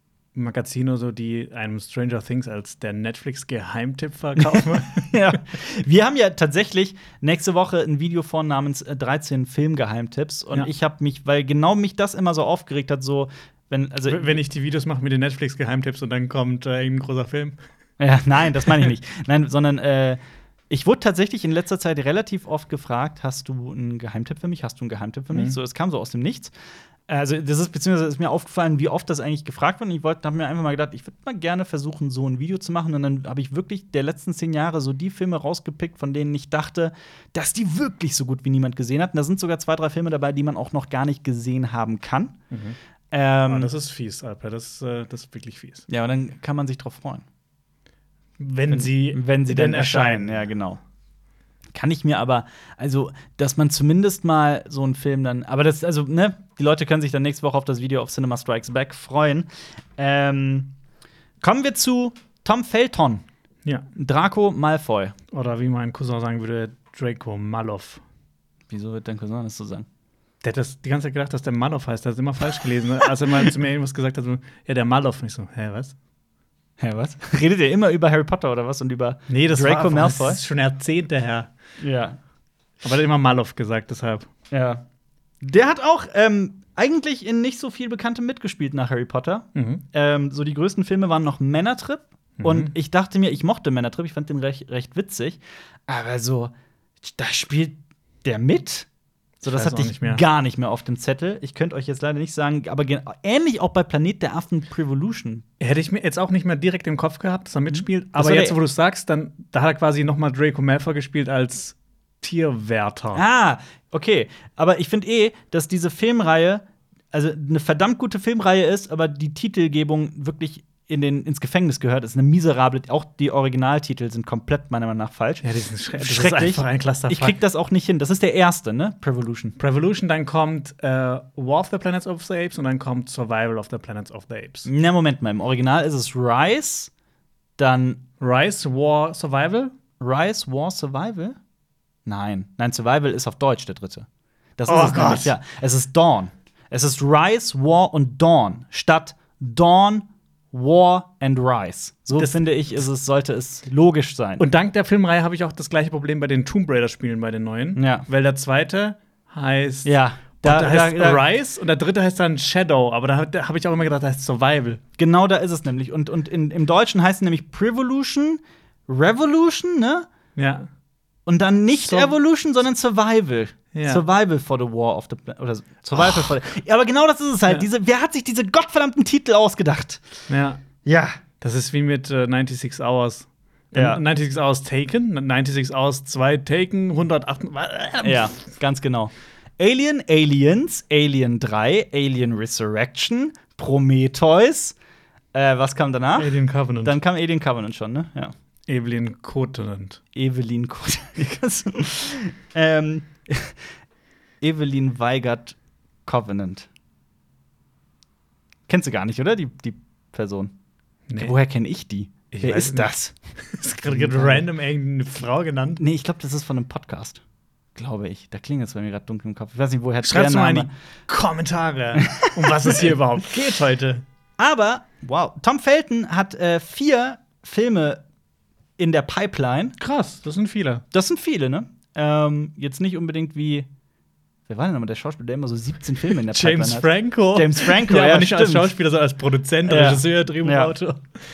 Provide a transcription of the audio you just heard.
Magazine, so, die einem Stranger Things als der Netflix-Geheimtipp verkaufen? ja. Wir haben ja tatsächlich nächste Woche ein Video vor namens äh, 13 Filmgeheimtipps und Ja. ich habe mich, weil genau mich das immer so aufgeregt hat, so wenn also Wenn ich die Videos mache mit den Mhm. Netflix-Geheimtipps und dann kommt äh, irgendein großer Film. Ja, nein, das meine ich nicht. Nein, sondern äh, Ich wurde tatsächlich in letzter Zeit relativ oft gefragt: Hast du einen Geheimtipp für mich? Hast du einen Geheimtipp für mich? Mhm. So, es kam so aus dem Nichts. Also, das ist beziehungsweise ist mir aufgefallen, wie oft das eigentlich gefragt wird. Und ich wollte, habe mir einfach mal gedacht, ich würde mal gerne versuchen, so ein Video zu machen. Und dann habe ich wirklich der letzten zehn Jahre so die Filme rausgepickt, von denen ich dachte, dass die wirklich so gut wie niemand gesehen hat. Und da sind sogar zwei, drei Filme dabei, die man auch noch gar nicht gesehen haben kann. Ähm, Mhm. Ah, das ist fies, Alper. Das, ist, äh, das ist wirklich fies. ja, und dann kann man sich drauf freuen. Wenn, wenn sie denn erscheinen. Ja, genau. Kann ich mir aber, also, dass man zumindest mal so einen Film dann, aber das, also, ne, die Leute können sich dann nächste Woche auf das Video auf Cinema Strikes Back freuen. Ähm, kommen wir zu Tom Felton, Ja. Draco Malfoy. Oder wie mein Cousin sagen würde, Draco Maloff. Wieso wird dein Cousin das so sagen? Der hat das die ganze Zeit gedacht, dass der Maloff heißt. Der hat es immer falsch gelesen. ne? Als er mal zu mir irgendwas gesagt hat, so, ja, der Maloff. Und ich so, hä, was? Hä, was? Redet ihr immer über Harry Potter oder was und über Nee, das Draco war, Malfoy? Das ist schon Jahrzehnte her. Ja. Aber der hat immer Maloff gesagt, deshalb. Ja. Der hat auch ähm, eigentlich in nicht so viel Bekanntem mitgespielt nach Harry Potter. Mhm. Ähm, so die größten Filme waren noch Männertrip. Und ich dachte mir, ich mochte Männertrip, ich fand den recht, recht witzig. Aber so, da spielt der mit. So, das Ich weiß hatte auch ich nicht mehr. gar nicht mehr auf dem Zettel. Ich könnte euch jetzt leider nicht sagen, aber gen- ähnlich auch bei Planet der Affen Prevolution. Hätte ich mir jetzt auch nicht mehr direkt im Kopf gehabt, dass er mitspielt. Mhm. war Aber der- E- jetzt, wo du es sagst, dann da hat er quasi noch mal Draco Malfoy gespielt als Tierwärter. Ah, okay. Aber ich finde eh, dass diese Filmreihe, also eine verdammt gute Filmreihe ist, aber die Titelgebung wirklich in den, ins Gefängnis gehört. ist eine miserable. Auch die Originaltitel sind komplett meiner Meinung nach falsch. Ja, das ist, schrä das ist Schrecklich. einfach ein ich Clusterfuck. krieg das auch nicht hin. Das ist der erste, ne? Prevolution. Revolution, dann kommt äh, War of the Planets of the Apes und dann kommt Survival of the Planets of the Apes. Na, Moment mal. Im Original ist es Rise, dann Rise, War, Survival? Rise, War, Survival? Nein. Nein, Survival ist auf Deutsch der dritte. Das Oh es nämlich, Gott. ja. Es ist Dawn. Es ist Rise, War und Dawn statt Dawn, War and Rise. So Das- finde ich, ist es, sollte es logisch sein. Und dank der Filmreihe habe ich auch das gleiche Problem bei den Tomb Raider-Spielen, bei den neuen. Ja. Weil der zweite heißt. ja, da, Da, der da, heißt da, Rise und der dritte heißt dann Shadow, aber da, hab- da habe ich auch immer gedacht, der heißt Survival. genau da ist es nämlich. Und, und in, im Deutschen heißt es nämlich Prevolution, Revolution, ne? Ja. Und dann nicht So- Evolution, sondern Survival. Ja. Oh. Survival for the War of the Planet. Oder Survival for the. Aber genau das ist es halt. Ja. Diese, wer hat sich diese gottverdammten Titel ausgedacht? Ja. Ja. Das ist wie mit äh, 96 Hours. Ja. 96 Hours Taken, 96 Hours 2 Taken, 108. Ja, ganz genau. Alien, Aliens, Alien 3, Alien Resurrection, Prometheus. Äh, was kam danach? Alien Covenant. Dann kam Alien Covenant schon, ne? Ja. Alien Covenant. Evelyn Kot. ähm, Evelyn Weigert Covenant. Kennst du gar nicht, oder? Die, die Person. Nee. Woher kenne ich die? Ich Wer weiß ist nicht. das? Es wird random irgendeine Frau genannt. Nee, ich glaube, das ist von einem Podcast. Glaube ich. Da klingt es bei mir gerade dunkel im Kopf. Ich weiß nicht, woher Schreibt der mal in Name. die Kommentare, um was es hier überhaupt geht heute. Aber, wow, Tom Felton hat äh, vier Filme in der Pipeline. Krass, das sind viele. Das sind viele, ne? Ähm, jetzt nicht unbedingt wie. Wer war denn nochmal der Schauspieler, der immer so 17 Filme in der James Pipeline hat? Franco. James Franco, ja, aber ja, nicht als stimmt. Schauspieler, sondern als Produzent, Ja. Regisseur, Drehbuchautor.